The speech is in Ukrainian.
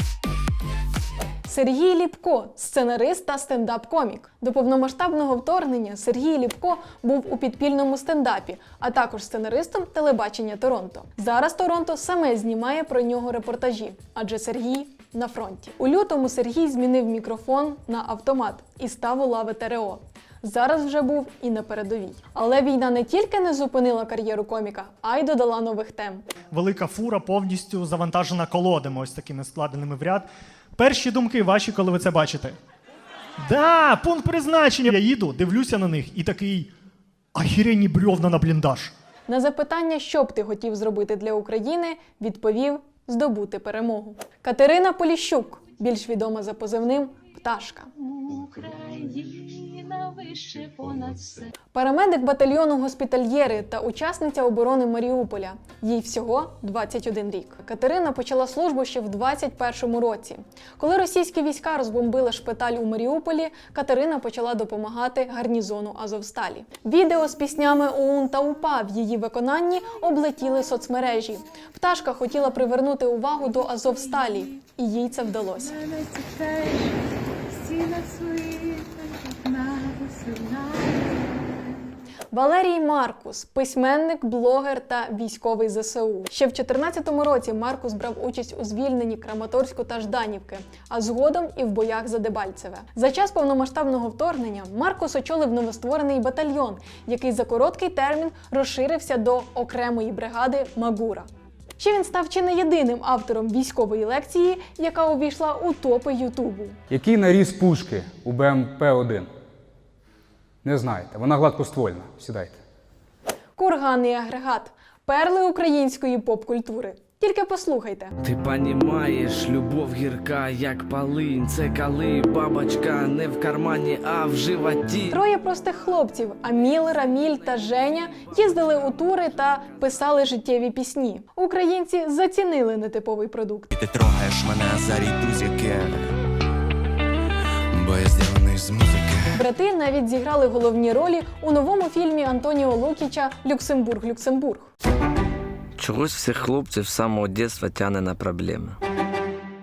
Сергій Ліпко, сценарист та стендап-комік. До повномасштабного вторгнення Сергій Ліпко був у підпільному стендапі, а також сценаристом телебачення Торонто. Зараз Торонто саме знімає про нього репортажі, адже Сергій на фронті. У лютому Сергій змінив мікрофон на автомат і став у лави ТРО. Зараз вже був і на передовій. Але війна не тільки не зупинила кар'єру коміка, а й додала нових тем. велика фура повністю завантажена колодами, ось такими складеними в ряд. Перші думки ваші, коли ви це бачите. Да, пункт призначення. Я їду, дивлюся на них і такий ахірені брьовна на бліндаж. На запитання, що б ти хотів зробити для України, відповів здобути перемогу. Катерина Поліщук, більш відома за позивним Пташка. Україна вище понад все. Парамедик батальйону госпітальєри та учасниця оборони Маріуполя. Їй всього 21 рік. Катерина почала службу ще в 21-му році. Коли російські війська розбомбили шпиталь у Маріуполі, Катерина почала допомагати гарнізону Азовсталі. Відео з піснями ОУН та УПА в її виконанні облетіли соцмережі. Пташка хотіла привернути увагу до Азовсталі, і їй це вдалося. Стіна своїх, навесна. Валерій Маркус, письменник, блогер та військовий ЗСУ. Ще в 2014 році Маркус брав участь у звільненні Краматорську та Жданівки, а згодом і в боях за Дебальцеве. За час повномасштабного вторгнення Маркус очолив новостворений батальйон, який за короткий термін розширився до окремої бригади Магура. Ще він став чи не єдиним автором військової лекції, яка увійшла у топи Ютубу. Який наріз пушки у БМП-1? Не знаєте, вона гладкоствольна. Сідайте. Курганний агрегат перли української поп-культури. Тільки послухайте. Ти понімаєш, любов гірка, як полинь. Це коли бабочка не в кармані, а в животі. Троє простих хлопців Аміл, Раміль та Женя їздили у тури та писали життєві пісні. Українці зацінили нетиповий продукт. Ти трогаєш мене за рідузяки, бо я зроблений з музики. Брати навіть зіграли головні ролі у новому фільмі Антоніо Лукіча Люксембург Люксембург. Чогось всіх хлопців з самого дитинства тяне на проблеми.